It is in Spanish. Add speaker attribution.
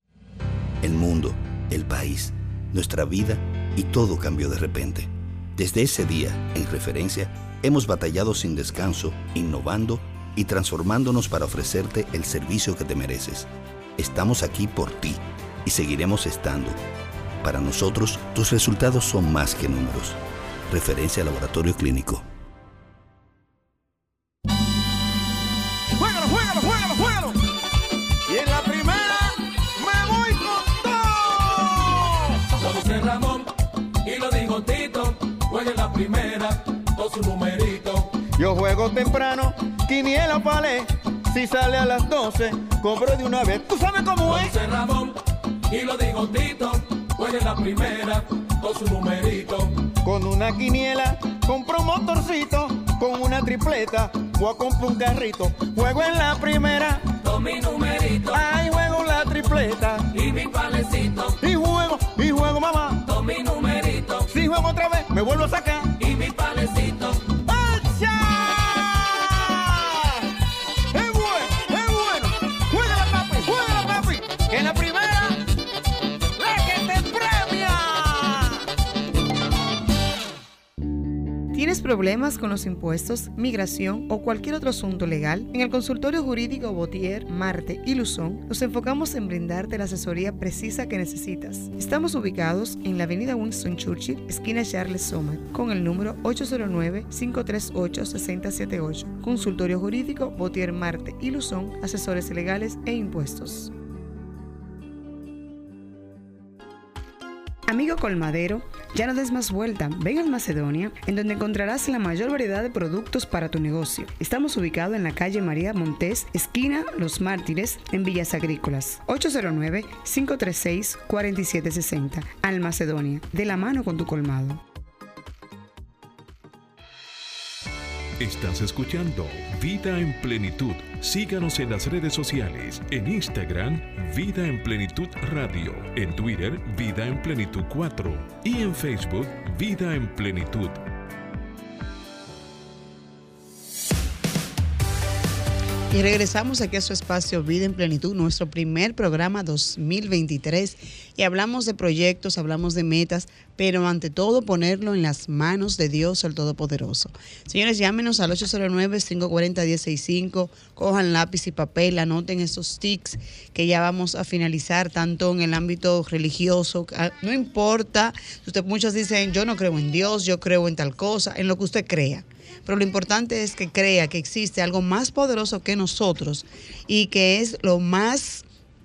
Speaker 1: El mundo, el país, nuestra vida y todo cambió de repente. Desde ese día, en referencia, hemos batallado sin descanso, innovando y transformándonos para ofrecerte el servicio que te mereces. Estamos aquí por ti y seguiremos estando. Para nosotros, tus resultados son más que números. Referencia Laboratorio Clínico.
Speaker 2: Juégalo, juégalo, juégalo, juégalo. Y en la primera me voy con todo.
Speaker 3: Lo dice Ramón y lo dijo Tito. Juega en la primera, todo su numerito.
Speaker 2: Yo juego temprano, quiniela palé. Si sale a las 12, cobro de una vez. ¿Tú sabes cómo es?
Speaker 3: José Ramón y lo dijo Tito, juega en la primera con su numerito.
Speaker 2: Con una quiniela, compro un motorcito. Con una tripleta, voy a comprar un carrito. Juego en la primera.
Speaker 3: Con mi numerito.
Speaker 2: Ay, juego la tripleta.
Speaker 3: Y mi palecito.
Speaker 2: Y juego, y juego, mamá.
Speaker 3: Con mi numerito.
Speaker 2: Si juego otra vez, me vuelvo a sacar.
Speaker 4: ¿Tienes problemas con los impuestos, migración o cualquier otro asunto legal? En el consultorio jurídico Botier, Marte y Luzón nos enfocamos en brindarte la asesoría precisa que necesitas. Estamos ubicados en la avenida Winston Churchill, esquina Charles Sommer, con el número 809-538-6078. Consultorio jurídico Botier, Marte y Luzón, asesores legales e impuestos. Amigo colmadero, ya no des más vuelta. Ven al Macedonia, en donde encontrarás la mayor variedad de productos para tu negocio. Estamos ubicados en la calle María Montés, esquina Los Mártires, en Villas Agrícolas. 809-536-4760. Al Macedonia, de la mano con tu colmado.
Speaker 5: Estás escuchando Vida en Plenitud. Síganos en las redes sociales, en Instagram, Vida en Plenitud Radio, en Twitter, Vida en Plenitud 4 y en Facebook, Vida en Plenitud.
Speaker 6: Y regresamos aquí a su espacio Vida en Plenitud, nuestro primer programa 2023. Y hablamos de proyectos, hablamos de metas, pero ante todo ponerlo en las manos de Dios el Todopoderoso. Señores, llámenos al 809-540-1065, cojan lápiz y papel, anoten esos tics que ya vamos a finalizar, tanto en el ámbito religioso, ah, no importa, usted muchos dicen, yo no creo en Dios, yo creo en tal cosa, en lo que usted crea pero lo importante es que crea que existe algo más poderoso que nosotros y que es lo más